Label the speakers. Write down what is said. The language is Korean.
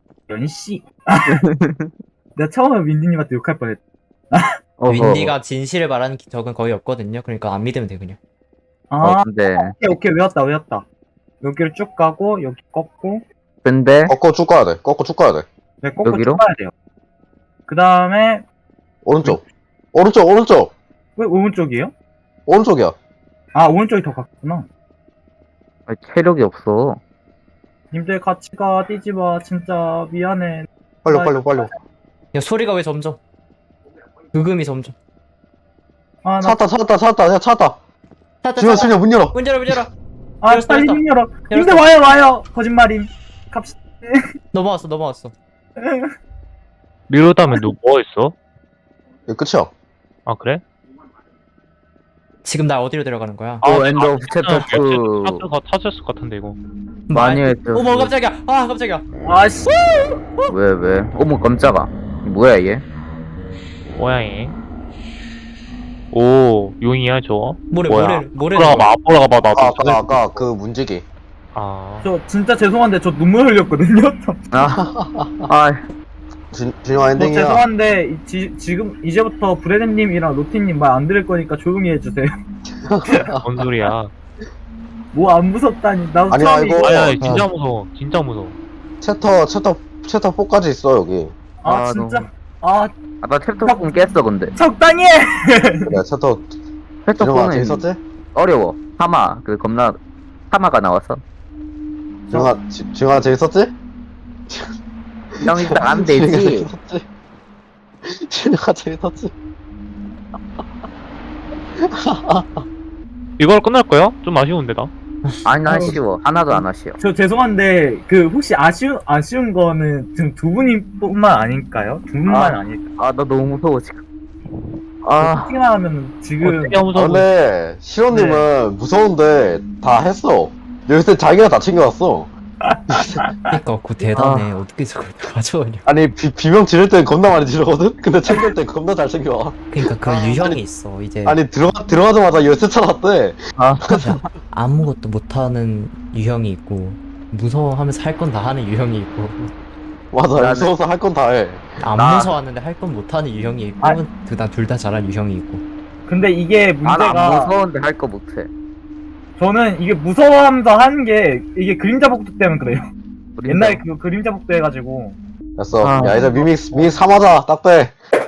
Speaker 1: 연씨 내가 처음에 민디님한테 욕할 뻔했
Speaker 2: 어허.
Speaker 3: 윈디가 진실을 말하는 적은 거의 없거든요. 그러니까 안 믿으면 돼 그냥.
Speaker 1: 아
Speaker 2: 어, 근데,
Speaker 1: 오케이 오케이 외웠다 외웠다. 여기를 쭉 가고 여기 꺾고.
Speaker 2: 근데,
Speaker 4: 꺾고 쭉 가야 돼. 꺾고 쭉 가야 돼.
Speaker 1: 네 꺾고
Speaker 2: 여기로?
Speaker 1: 쭉 가야 돼요. 그 다음에
Speaker 4: 오른쪽. 오른쪽 오른쪽.
Speaker 1: 왜 오른쪽이에요?
Speaker 4: 오른쪽이야.
Speaker 1: 아 오른쪽이 더 가깝구나.
Speaker 2: 아, 체력이 없어.
Speaker 1: 님들 같이 가 뛰지 마. 진짜 미안해
Speaker 4: 빨리
Speaker 1: 아,
Speaker 4: 빨리 빨리
Speaker 3: 야 소리가 왜 점점 으금이 점점
Speaker 1: 아 나
Speaker 4: 찾았다 찾았다 찾았다 야 찾았다 준영
Speaker 3: 찾았다
Speaker 4: 준영 문 열어
Speaker 3: 문 열어 문 열어
Speaker 1: 아,
Speaker 3: 열었어,
Speaker 1: 빨리
Speaker 3: 열었다.
Speaker 1: 문 열어.
Speaker 3: 열었어.
Speaker 1: 님들 와요, 와요. 거짓말임. 갑시다.
Speaker 3: 넘어왔어 넘어왔어
Speaker 5: 이러다면 너 뭐 했어?
Speaker 4: 이거 끝이야
Speaker 5: 아 그래?
Speaker 3: 지금 나 어디로 데려가는 거야?
Speaker 5: 아,
Speaker 2: 오, 엔드 오브 챕터 2.
Speaker 5: 차트가 터졌을 것 같은데 이거
Speaker 2: 많이 했죠.
Speaker 3: 어머 깜짝이야 아 깜짝이야
Speaker 1: 아씨.
Speaker 2: 왜, 왜? 어머, 깜짝아. 뭐야, 얘?
Speaker 5: 모양이 오 용이야 저거?
Speaker 3: 모래
Speaker 5: 뭐야?
Speaker 3: 모래 모래
Speaker 5: 가봐 앞으로 가봐 나도
Speaker 4: 아까 아까 아까 그 문지기
Speaker 5: 아
Speaker 1: 저 진짜 죄송한데 저 눈물 흘렸거든요. 저
Speaker 2: 아, 아,
Speaker 4: 준, 준영아 엔딩이야
Speaker 1: 죄송한데 이- 지, 지금 이제부터 브레덴님이랑 로티님 말 안 들을 거니까 조용히 해주세요.
Speaker 5: 뭔 소리야
Speaker 1: 뭐 안 무섭다니. 나도
Speaker 4: 아니야,
Speaker 1: 처음에
Speaker 4: 이거-
Speaker 1: 이거-
Speaker 5: 아니 아니
Speaker 4: 아.
Speaker 5: 진짜 무서워 진짜 무서워
Speaker 4: 챕터 챕터 챕터 4까지 있어 여기
Speaker 1: 아,
Speaker 2: 아,
Speaker 1: 진짜.
Speaker 2: 너무-
Speaker 1: 아
Speaker 2: 아, 나 챕터 4 깼어, 근데.
Speaker 1: 적당히 해.
Speaker 4: 그래 챕터
Speaker 2: 챕터
Speaker 4: 준영아
Speaker 2: 4는
Speaker 4: 재밌었지?
Speaker 2: 어려워. 하마, 그 겁나, 하마가 나왔어.
Speaker 4: 준영아 지- 준영아 재밌었지?
Speaker 2: 형, 일단 안
Speaker 4: 준영아
Speaker 2: 되지.
Speaker 4: 준영아 재밌었지?
Speaker 5: 이걸 끝날 거야? 좀 아쉬운데
Speaker 2: 나안 아쉬워. 하나도 안 아쉬워.
Speaker 1: 저 죄송한데 그 혹시 아쉬운 아쉬운 거는 지금 두 분뿐만 아닐까요? 두 분만
Speaker 2: 아.
Speaker 1: 아. 닐까
Speaker 2: 아, 나 너무 무서워, 지금. 아,
Speaker 1: 어떻게나 하면 지금
Speaker 5: 어떻게
Speaker 4: 아,
Speaker 5: 무서워
Speaker 4: 근데 시로님은 무서운데 다 했어 열쇠 자기가 다 챙겨왔어
Speaker 3: 그니까 그 대단해. 어떻게 저걸 가져오냐.
Speaker 4: 아니 비, 비명 지를 땐 겁나 많이 지르거든? 근데 챙길 땐 겁나 잘 챙겨와
Speaker 3: 그니까 그
Speaker 4: 아,
Speaker 3: 유형이
Speaker 4: 아니-
Speaker 3: 있어 이제.
Speaker 4: 아니 들어가, 들어가자마자 열쇠 찾았대.
Speaker 2: 아,
Speaker 3: 아무것도 못하는 유형이 있고 무서워하면서 할 건 다 하는 유형이 있고.
Speaker 4: 맞아
Speaker 2: 나는-
Speaker 4: 무서워서 할 건 다 해.
Speaker 3: 안
Speaker 2: 나-
Speaker 3: 무서워하는데 할 건 못하는 유형이 있고
Speaker 1: 아.
Speaker 3: 그다음 둘다 잘하는 유형이 있고.
Speaker 1: 근데 이게
Speaker 2: 나는 안
Speaker 1: 문제가
Speaker 2: 무서운데 할 거 못해.
Speaker 1: 저는 이게 무서워하면서 하는 게 이게 그림자 복도 때문에 그래요. 옛날에 그 그림자 복도 해가지고
Speaker 4: 됐어.
Speaker 2: 아.
Speaker 4: 야, 이제 미믹스, 미믹 삼하자. 딱 돼.